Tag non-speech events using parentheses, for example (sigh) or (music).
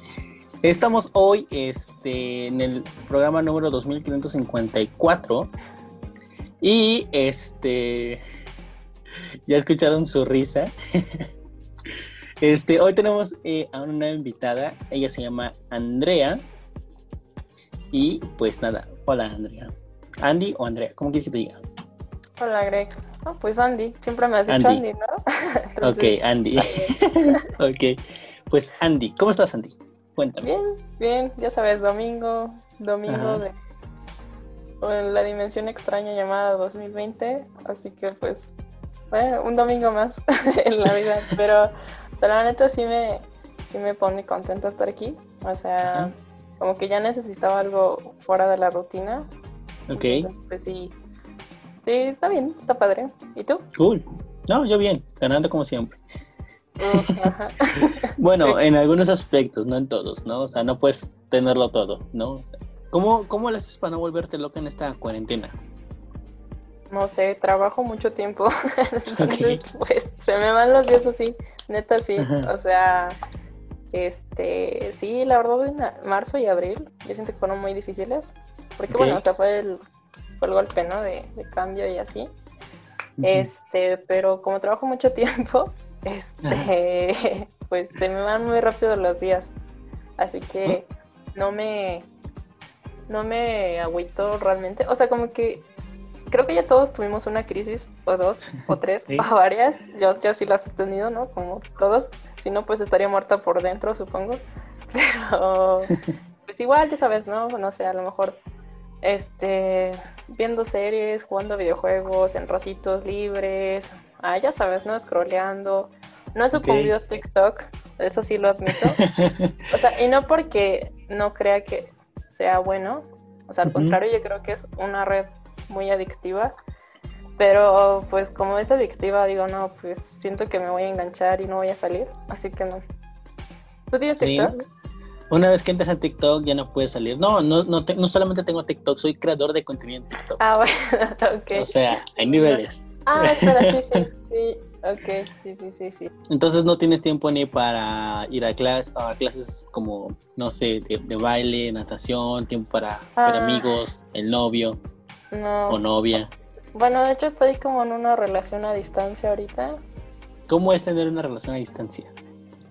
Estamos hoy este, en el programa número 2554 y este ya escucharon su risa. (laughs) Este, hoy tenemos eh, a una invitada, ella se llama Andrea. Y pues nada, hola Andrea. Andy o Andrea, ¿cómo quieres que te diga? Hola Greg. Oh, pues Andy, siempre me has dicho Andy, ¿no? (laughs) ok, Andy. (laughs) ok, pues Andy, ¿cómo estás Andy? Cuéntame. Bien, bien, ya sabes, domingo, domingo de la dimensión extraña llamada 2020, así que pues, bueno, un domingo más (laughs) en la vida, pero pero la neta sí me, sí me pone contenta estar aquí. O sea, como que ya necesitaba algo fuera de la rutina. Ok. pues sí. Sí, está bien, está padre. ¿Y tú? Cool. No, yo bien, ganando como siempre. (laughs) bueno, en algunos aspectos, no en todos, ¿no? O sea, no puedes tenerlo todo, ¿no? ¿Cómo, ¿Cómo le haces para no volverte loca en esta cuarentena? no sé, trabajo mucho tiempo. (laughs) Entonces, pues se me van los días así, neta sí. O sea, este, sí, la verdad, en marzo y abril, yo siento que fueron muy difíciles. Porque bueno, o sea, fue el, fue el golpe, ¿no? De, cambio y así. Este, pero como trabajo mucho tiempo, (laughs) este, (laughs) pues se me van muy rápido los días. Así que no me, no me agüito realmente. O sea, como que creo que ya todos tuvimos una crisis, o dos, o (laughs) tres, o varias. Yo, yo sí las he tenido, ¿no? Como todos. Si no, pues estaría muerta por dentro, supongo. Pero, pues igual, ya sabes, ¿no? No sé, a lo mejor, este, viendo series, jugando videojuegos en ratitos libres. Ah, ya sabes, ¿no? Scrolleando. No he sucumbido a TikTok, eso sí lo admito. O sea, y no porque no crea que sea bueno. O sea, al contrario, yo creo que es una red muy adictiva. Pero pues como es adictiva, digo, no, pues siento que me voy a enganchar y no voy a salir, así que no. ¿Tú tienes TikTok? Una vez que entras a TikTok ya no puedes salir. No, no, no, no solamente tengo TikTok, soy creador de contenido en TikTok. Ah, bueno, (laughs) ok. O sea, hay niveles. Ah, (laughs) espera, sí, sí, sí. Ok, sí, sí, sí, sí. Entonces no tienes tiempo ni para ir a, clase, a clases como, no sé, de, baile, natación, tiempo para ah. amigos, el novio. No. ¿O novia? Bueno, de hecho estoy como en una relación a distancia ahorita. ¿Cómo es tener una relación a distancia?